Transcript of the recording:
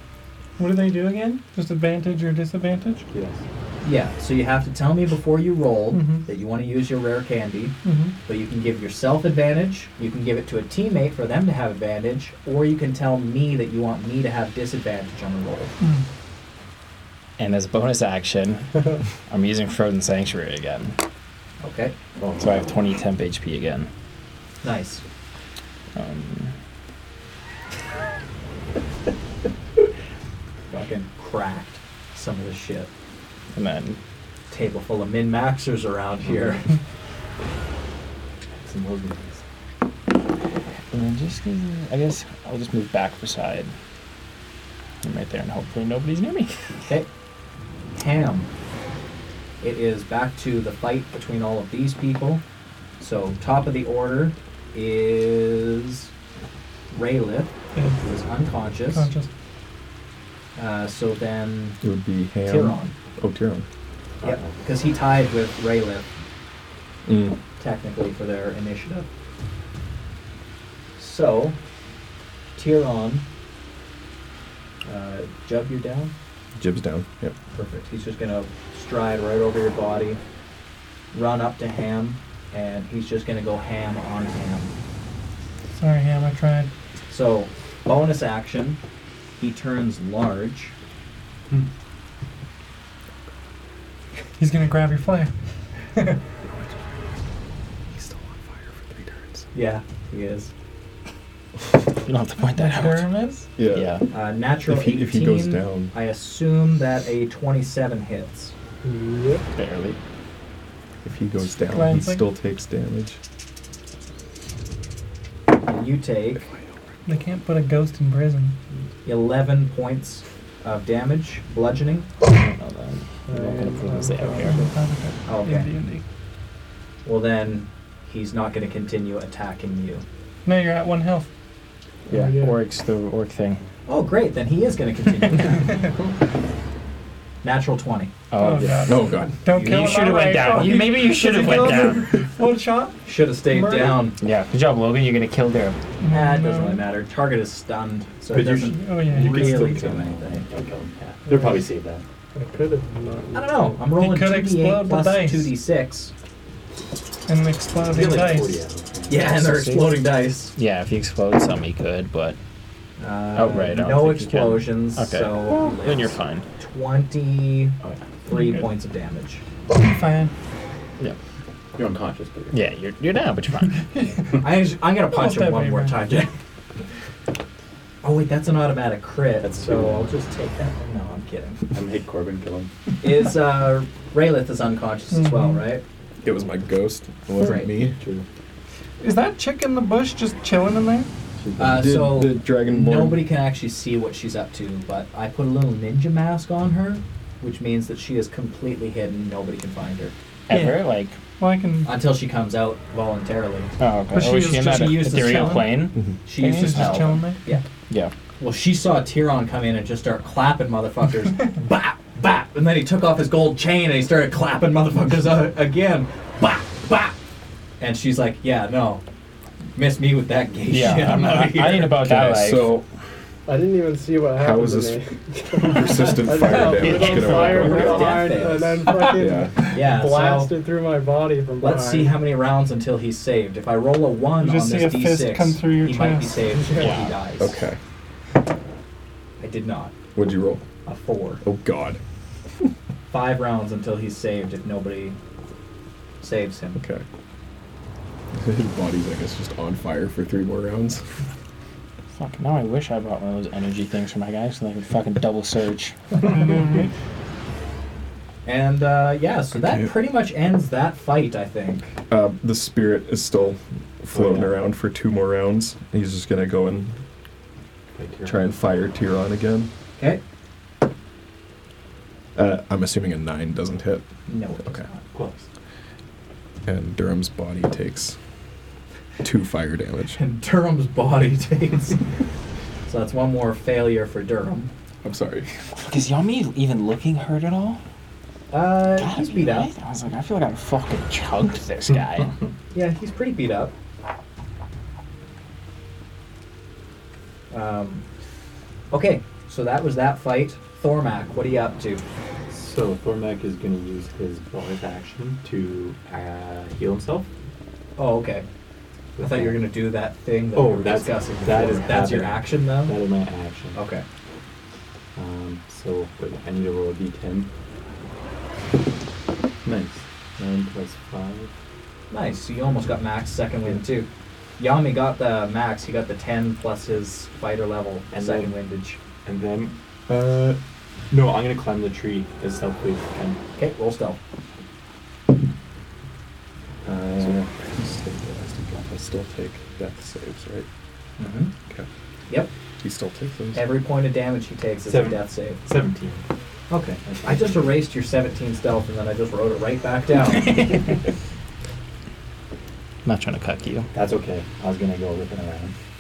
What do they do again? Just advantage or disadvantage? Yes. Yeah, so you have to tell me before you roll Mhm. that you want to use your rare candy, Mm-hmm. but you can give yourself advantage, you can give it to a teammate for them to have advantage, or you can tell me that you want me to have disadvantage on the roll. and as a bonus action, I'm using Frozen Sanctuary again. Okay? Oh, So I have 20 temp HP again. Nice. Um, Fucking cracked some of this shit. and then Table full of min maxers around here. Some Wilburys. And then just, gonna- I guess I'll just move back beside him right there, and hopefully nobody's near me. Okay. Ham. It is back to the fight between all of these people. So top of the order is Raylith, who is unconscious. Conscious. Uh, so then It would be Ham. Tyron. Oh, Tyron. Yep, Uh-oh. because he tied with Raylith Mm. technically for their initiative. So Tyron, uh, jump you down. Jib's down. Yep. Perfect. He's just gonna stride right over your body, run up to Ham, and he's just gonna go ham on Ham. Sorry, Ham, I tried. So, bonus action, he turns large. Hmm. He's gonna grab your flare. He's still on fire for three turns. Yeah, he is. You don't have to point that out. Dermis? Yeah. Yeah. Uh, natural If he- 18. if he goes down. I assume that a 27 hits. Yep. barely. If he goes down, Glancing. he still takes damage. And you take They can't put a ghost in prison. 11 points of damage, bludgeoning. I don't know that. I'm not gonna put this out here. Okay. In D&D. Well, then he's not going to continue attacking you. No, you're at one health. Oh, Yeah, Yeah. orcs, the orc thing. Oh, great, then he is going to continue attacking. Natural 20. Oh, Oh, yeah. God. Oh god. Don't kill You him. should have alright. went down. You, maybe you should have Did you went kill down. him? One shot. Should have stayed Murder. down. Yeah, good job, Logan. You're gonna kill Darren. Nah, it doesn't No. really matter. Target is stunned, so it But you doesn't Oh yeah. You You could could- still really kill do him. anything. They'll probably save that. I could have not. I don't know. I'm rolling could 2d8 explode the plus dice. 2d6. and exploding dice. Yeah, and they're So see? exploding dice. Yeah, if he explodes something, he could, but Uh, Oh, right, I don't No think you can. explosions, Okay. so then you're fine. Oh, 23 Good. points of damage. Fine. Yeah, You're unconscious, but you're yeah, you're you're down, but you're fine. I, actu- I'm going to punch Almost him one every more round. time, Jack. Oh, wait, that's an automatic crit, That's so two. I'll just take that. one. No, I'm kidding. I'm hate Corbin, kill him. Is, uh, Raylith is unconscious as well, Mhm. right? It was my ghost. It wasn't Right. me. True. Is that chick in the bush just chilling in there? Uh, Did so the dragonborn- Mm-hmm. nobody can actually see what she's up to, but I put a little ninja mask on her, which means that she is completely hidden. Nobody can find her Ever like, Well, I can. until she comes out voluntarily. oh, okay. But she oh, is was she in just- that she used the ethereal shell. plane? Mhm. She Can used you to just smell. chilling there? Yeah. Yeah. Well, she saw Tyrion come in and just start clapping motherfuckers. bap, bap. And then he took off his gold chain and he started clapping motherfuckers a- again. Bap, bap. And she's like, yeah, no. Miss me with that gay shit. Yeah, I'm I'm out not, here. I ain't about that Okay, life. so I didn't even see what happened. How was to this- me. persistent I just fire got damage. lit on Get away fire from it. real hard, Death and then is. fucking Yeah. yeah, so blasted through my body from behind. let's see how many rounds until he's saved. If I roll a 1 You just on see this a d6, fist come through your he might be chest. saved before Yeah. he dies. Okay. I did not. What'd you roll? A 4. Oh god. Five rounds until he's saved if nobody saves him. Okay. His body's, I guess, just on fire for three more rounds. Fuck, now I wish I bought one of those energy things for my guy so they could fucking double surge. I know, right? And uh, yeah, so that Okay. pretty much ends that fight, I think. Uh, the spirit is still floating Oh, yeah. around for two more rounds. He's just gonna go and try and fire Tyrion again. Okay. Uh, I'm assuming a nine doesn't hit, No, it does Okay. not. Close. and Durham's body takes two fire damage. And Durham's body takes. so that's one more failure for Durham. I'm sorry. Is Yami even looking hurt at all? Uh, God, he's beat up. right? I was like, I feel like I fucking chugged this guy. Yeah, he's pretty beat up. Um, okay, so that was that fight. Thormac, what are you up to? So Thormac is going to use his bonus action to uh, heal himself. Oh, okay. I thought you were gonna do that thing that Oh, we were that's- discussing. that before. is that's your happening. action, though. That is my action. okay. Um, so wait, I need to roll a d10. Nice. Nine plus five. Nice. So you almost got max second wind too. Yami got the max. He got the ten plus his fighter level And second then- windage. And then, uh, no, I'm gonna climb the tree as stealthily as I Okay, roll stealth. can. Uh, I still take death saves, right? Mm-hmm. Okay. Yep. He still takes those. Every point of damage he takes is Seven. a death save. seventeen. Okay. I just erased your 17 stealth and then I just wrote it right back down. I'm not trying to cuck you. That's okay. I was gonna go with it around.